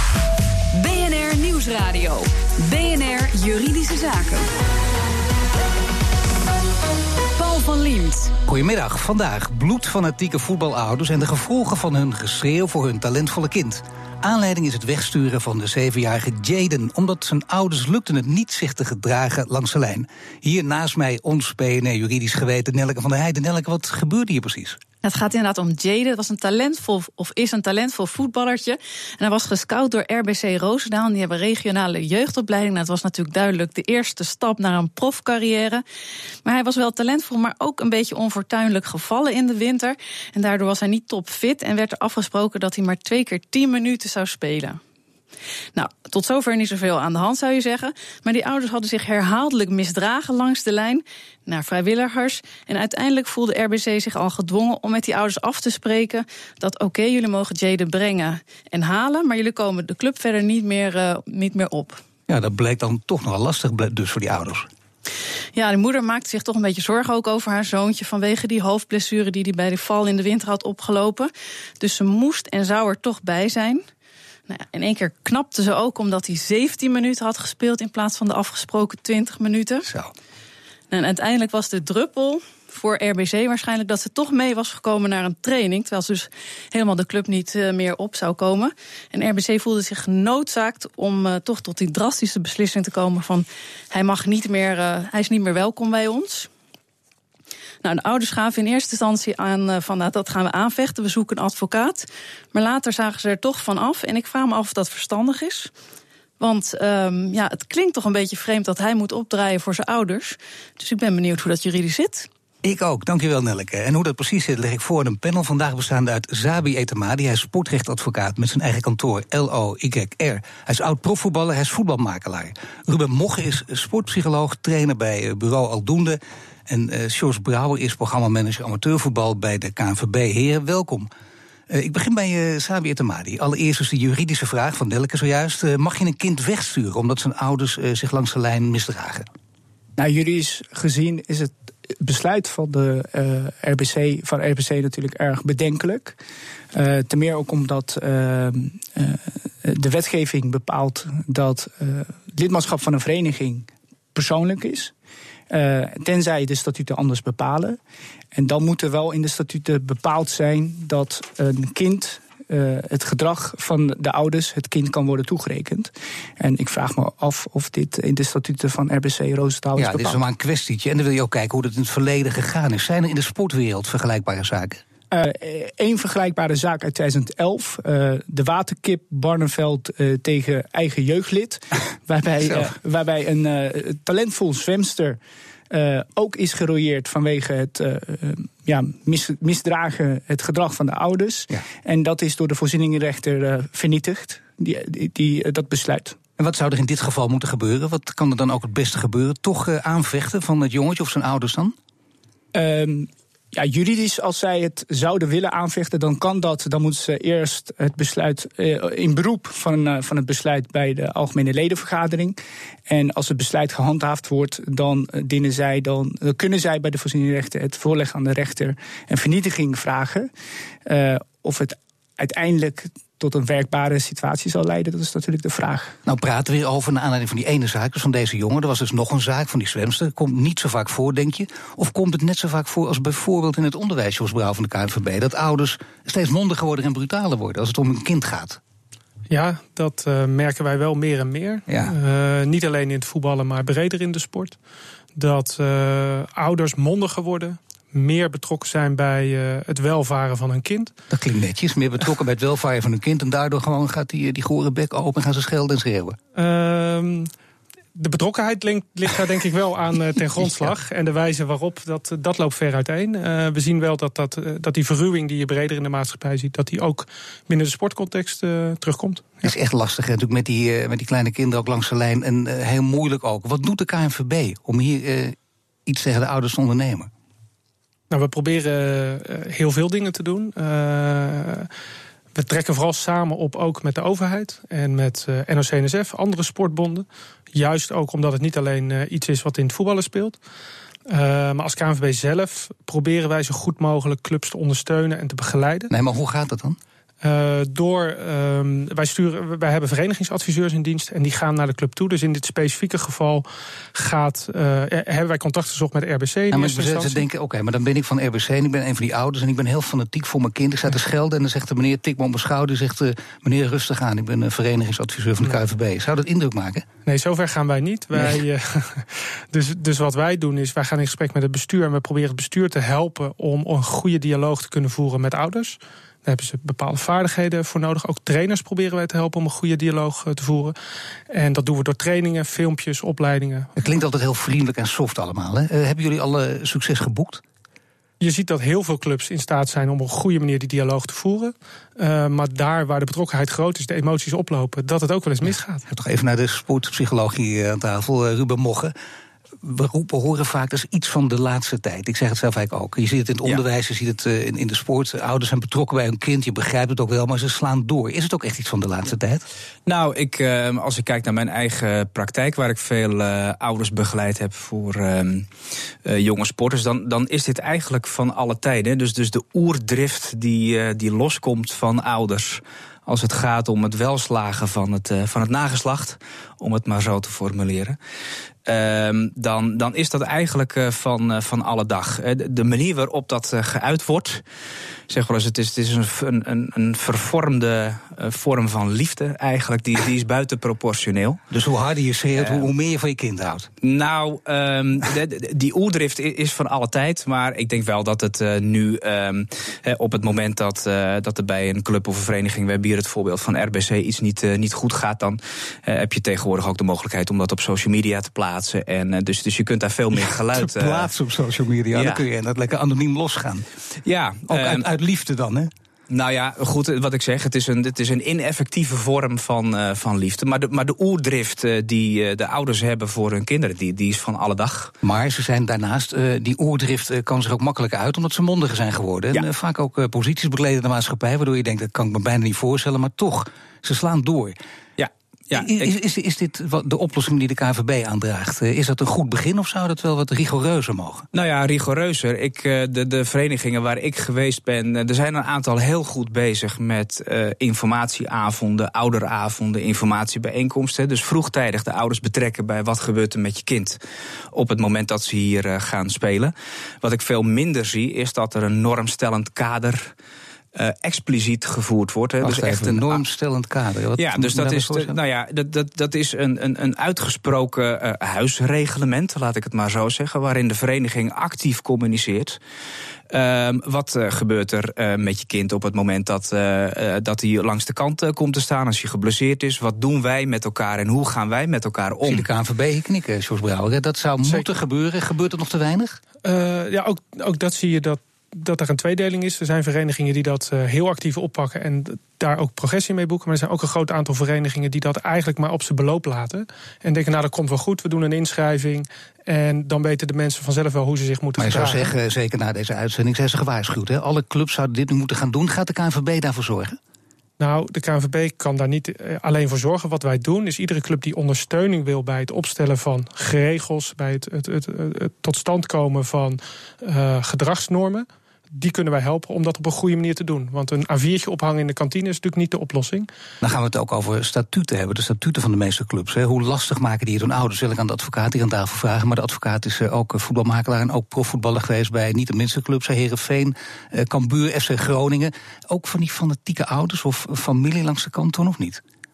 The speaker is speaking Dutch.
BNR Nieuwsradio. BNR Juridische Zaken. Van. Goedemiddag. Vandaag bloedfanatieke voetbalouders en de gevolgen van hun geschreeuw voor hun talentvolle kind. Aanleiding is het wegsturen van de zevenjarige Jaden, omdat zijn ouders lukten het niet zich te gedragen langs de lijn. Hier naast mij ons PNR juridisch geweten Nelke van der Heijden. Nelke, wat gebeurde hier precies? Het gaat inderdaad om Jade. Het was een talentvol, of is een talentvol voetballertje. En hij was gescout door RBC Roosendaal. Die hebben regionale jeugdopleiding. Dat was natuurlijk duidelijk de eerste stap naar een profcarrière. Maar hij was wel talentvol, maar ook een beetje onfortuinlijk gevallen in de winter. En daardoor was hij niet topfit en werd er afgesproken dat hij maar twee keer tien minuten zou spelen. Nou, tot zover niet zoveel aan de hand zou je zeggen. Maar die ouders hadden zich herhaaldelijk misdragen langs de lijn naar vrijwilligers. En uiteindelijk voelde RBC zich al gedwongen om met die ouders af te spreken dat oké, jullie mogen Jade brengen en halen, maar jullie komen de club verder niet meer, uh, niet meer op. Ja, dat bleek dan toch nog lastig dus voor die ouders. Ja, de moeder maakte zich toch een beetje zorgen ook over haar zoontje vanwege die hoofdblessure die hij bij de val in de winter had opgelopen. Dus ze moest en zou er toch bij zijn. Nou ja, in één keer knapte ze ook omdat hij 17 minuten had gespeeld in plaats van de afgesproken 20 minuten. Zo. En uiteindelijk was de druppel voor RBC waarschijnlijk dat ze toch mee was gekomen naar een training. Terwijl ze dus helemaal de club niet uh, meer op zou komen. En RBC voelde zich genoodzaakt om uh, toch tot die drastische beslissing te komen van hij mag niet meer, uh, hij is niet meer welkom bij ons. Nou, de ouders gaven in eerste instantie aan uh, van nou, dat gaan we aanvechten, we zoeken een advocaat. Maar later zagen ze er toch van af. En ik vraag me af of dat verstandig is. Want um, ja, het klinkt toch een beetje vreemd dat hij moet opdraaien voor zijn ouders. Dus ik ben benieuwd hoe dat juridisch zit. Ik ook, dankjewel Nelleke. En hoe dat precies zit, leg ik voor in een panel vandaag bestaande uit Zabi Etema. Die hij is sportrechtadvocaat met zijn eigen kantoor LOYR. Hij is oud profvoetballer, hij is voetbalmakelaar. Ruben Moche is sportpsycholoog, trainer bij eh, bureau Aldoende. En uh, Sjors Brouwer is programmamanager amateurvoetbal bij de KNVB. Heren, welkom. Uh, ik begin bij uh, Sabi Etemadi. Allereerst is de juridische vraag van Delke zojuist. Uh, mag je een kind wegsturen omdat zijn ouders zich langs de lijn misdragen? Nou, juridisch gezien is het besluit van de RBC, van RBC natuurlijk erg bedenkelijk. ten meer ook omdat de wetgeving bepaalt dat lidmaatschap van een vereniging persoonlijk is. Uh, tenzij de statuten anders bepalen. En dan moet er wel in de statuten bepaald zijn dat een kind uh, het gedrag van de ouders het kind kan worden toegerekend. En ik vraag me af of dit in de statuten van RBC Roosendaal is bepaald. Ja, dit is maar een kwestietje. En dan wil je ook kijken hoe dat in het verleden gegaan is. Zijn er in de sportwereld vergelijkbare zaken? Eén uh, vergelijkbare zaak uit 2011. Uh, de waterkip Barneveld tegen eigen jeugdlid. waarbij, waarbij een talentvol zwemster ook is gerooieerd vanwege het ja, mis, misdragen, het gedrag van de ouders. Ja. En dat is door de voorzieningenrechter vernietigd, die, die, die dat besluit. En wat zou er in dit geval moeten gebeuren? Wat kan er dan ook het beste gebeuren? Toch aanvechten van het jongetje of zijn ouders dan? Um, ja, juridisch, als zij het zouden willen aanvechten, dan kan dat. Dan moeten ze eerst het besluit uh, in beroep van, uh, van het besluit bij de algemene ledenvergadering. En als het besluit gehandhaafd wordt, dan dienen zij, dan uh, kunnen zij bij de voorzieningrechter het voorleggen aan de rechter een vernietiging vragen. of het uiteindelijk tot een werkbare situatie zal leiden, dat is natuurlijk de vraag. Nou praten we weer over naar aanleiding van die ene zaak, dus van deze jongen. Er was dus nog een zaak van die zwemster. Komt niet zo vaak voor, denk je? Of komt het net zo vaak voor als bijvoorbeeld in het onderwijs, zoals Brouw van de KNVB, dat ouders steeds mondiger worden en brutaler worden als het om een kind gaat? Ja, dat uh, merken wij wel meer en meer. Ja. Uh, niet alleen in het voetballen, maar breder in de sport. Dat uh, ouders mondiger worden, meer betrokken zijn bij uh, het welvaren van hun kind. Dat klinkt netjes, meer betrokken bij het welvaren van hun kind... en daardoor gewoon gaat die, die gore bek open en gaan ze schelden en schreeuwen. Uh, de betrokkenheid ligt daar denk ik wel aan uh, ten grondslag. En de wijze waarop, dat, dat loopt ver uiteen. Uh, we zien wel dat, dat, dat die verruwing die je breder in de maatschappij ziet... dat die ook binnen de sportcontext uh, terugkomt. Het is echt lastig hè, natuurlijk met die, met die kleine kinderen ook langs de lijn. En heel moeilijk ook. Wat doet de KNVB om hier iets tegen de ouders te ondernemen? Nou, we proberen uh, heel veel dingen te doen. Uh, we trekken vooral samen op ook met de overheid en met uh, NOC-NSF, andere sportbonden. Juist ook omdat het niet alleen iets is wat in het voetballen speelt. Maar als KNVB zelf proberen wij zo goed mogelijk clubs te ondersteunen en te begeleiden. Nee, maar hoe gaat dat dan? Uh, door, uh, wij, sturen, wij hebben verenigingsadviseurs in dienst en die gaan naar de club toe. Dus in dit specifieke geval gaat, uh, hebben wij contact gezocht met RBC. Ja, maar ze, denken, oké, okay, maar dan ben ik van RBC en ik ben een van die ouders en ik ben heel fanatiek voor mijn kind. Ik sta te schelden en dan zegt de meneer tik me op mijn schouder. zegt de meneer rustig aan, ik ben een verenigingsadviseur van de KVB. Zou dat indruk maken? Nee, zover gaan wij niet. Wij, nee. dus, dus wat wij doen is, wij gaan in gesprek met het bestuur en we proberen het bestuur te helpen om een goede dialoog te kunnen voeren met ouders. Daar hebben ze bepaalde vaardigheden voor nodig. Ook trainers proberen wij te helpen om een goede dialoog te voeren. En dat doen we door trainingen, filmpjes, opleidingen. Het klinkt altijd heel vriendelijk en soft allemaal. Hè? Uh, hebben jullie alle succes geboekt? Je ziet dat heel veel clubs in staat zijn om op een goede manier die dialoog te voeren. Uh, maar daar waar de betrokkenheid groot is, de emoties oplopen, dat het ook wel eens misgaat. Ja, toch even naar de sportpsychologie aan tafel, Ruben Mogge we roepen, horen vaak, dat is iets van de laatste tijd. Ik zeg het zelf eigenlijk ook. Je ziet het in het onderwijs, je ziet het in, in de sport. Ouders zijn betrokken bij hun kind, je begrijpt het ook wel, maar ze slaan door. Is het ook echt iets van de laatste tijd? Nou, ik, uh, als ik kijk naar mijn eigen praktijk, waar ik veel uh, ouders begeleid heb voor uh, jonge sporters, dan, dan is dit eigenlijk van alle tijden. Dus, dus de oerdrift die, die loskomt van ouders als het gaat om het welslagen van het, van het nageslacht, om het maar zo te formuleren. Um, dan, dan is dat eigenlijk uh, van, uh, van alle dag. De manier waarop dat geuit wordt, zeg wel eens, het is, het is een, een, een vervormde vorm van liefde eigenlijk, die, die is buitenproportioneel. Dus hoe harder je schreeuwt, hoe meer je van je kind houdt? Nou, um, de, die oerdrift is van alle tijd, maar ik denk wel dat het nu um, op het moment dat, dat er bij een club of een vereniging, we hebben hier het voorbeeld van RBC, iets niet, niet goed gaat, dan heb je tegenwoordig ook de mogelijkheid om dat op social media te plaatsen. En, uh, dus, dus je kunt daar veel meer geluid... te plaatsen op social media, ja. dan kun je dat lekker anoniem losgaan. Ja. Ook uit, uit liefde dan, hè? Nou ja, goed, wat ik zeg, het is een, het is een ineffectieve vorm van, uh, van liefde. Maar de, maar de oerdrift uh, die uh, de ouders hebben voor hun kinderen, die, die is van alle dag. Maar ze zijn daarnaast, die oerdrift kan zich ook makkelijker uit, omdat ze mondiger zijn geworden. Ja. En vaak ook posities bekleden in de maatschappij, waardoor je denkt, dat kan ik me bijna niet voorstellen. Maar toch, ze slaan door. Ja, is, is, is, dit de oplossing die de KVB aandraagt? Is dat een goed begin of zou dat wel wat rigoureuzer mogen? Nou ja, rigoureuzer. Ik, de, de verenigingen waar ik geweest ben, er zijn een aantal heel goed bezig met uh, informatieavonden, ouderavonden, informatiebijeenkomsten. Dus vroegtijdig de ouders betrekken bij wat gebeurt er met je kind op het moment dat ze hier uh, gaan spelen. Wat ik veel minder zie, is dat er een normstellend kader uh, expliciet gevoerd wordt. Hè. Dus echt een normstellend kader. Wat ja, dus dat is, de, nou ja, dat, dat, dat is een, een, een uitgesproken uh, huisreglement, laat ik het maar zo zeggen, waarin de vereniging actief communiceert. Uh, wat uh, gebeurt er uh, met je kind op het moment dat, dat hij langs de kant komt te staan als hij geblesseerd is? Wat doen wij met elkaar en hoe gaan wij met elkaar om? Zie de KNVB knikken, Jos Brouwer. Dat zou Zeker. moeten gebeuren. Gebeurt er nog te weinig? ja, ook, ook dat zie je dat dat er een tweedeling is. Er zijn verenigingen die dat uh, heel actief oppakken en daar ook progressie mee boeken. Maar er zijn ook een groot aantal verenigingen die dat eigenlijk maar op zijn beloop laten. En denken, nou dat komt wel goed, we doen een inschrijving. En dan weten de mensen vanzelf wel hoe ze zich moeten maar gedragen. Maar je zou zeggen, zeker na deze uitzending, zijn ze gewaarschuwd. Hè? Alle clubs zouden dit nu moeten gaan doen. Gaat de KNVB daarvoor zorgen? Nou, de KNVB kan daar niet alleen voor zorgen. Wat wij doen is iedere club die ondersteuning wil bij het opstellen van regels, bij het, het, het, het tot stand komen van uh, gedragsnormen die kunnen wij helpen om dat op een goede manier te doen. Want een A4'tje ophangen in de kantine is natuurlijk niet de oplossing. Dan gaan we het ook over statuten hebben, de statuten van de meeste clubs. Hè. Hoe lastig maken die het hun ouders? Wil ik aan de advocaat hier aan tafel vragen. Maar de advocaat is ook voetbalmakelaar en ook profvoetballer geweest bij niet de minste clubs. Herenveen, Cambuur, FC Groningen. Ook van die fanatieke ouders of familie langs de kant of niet?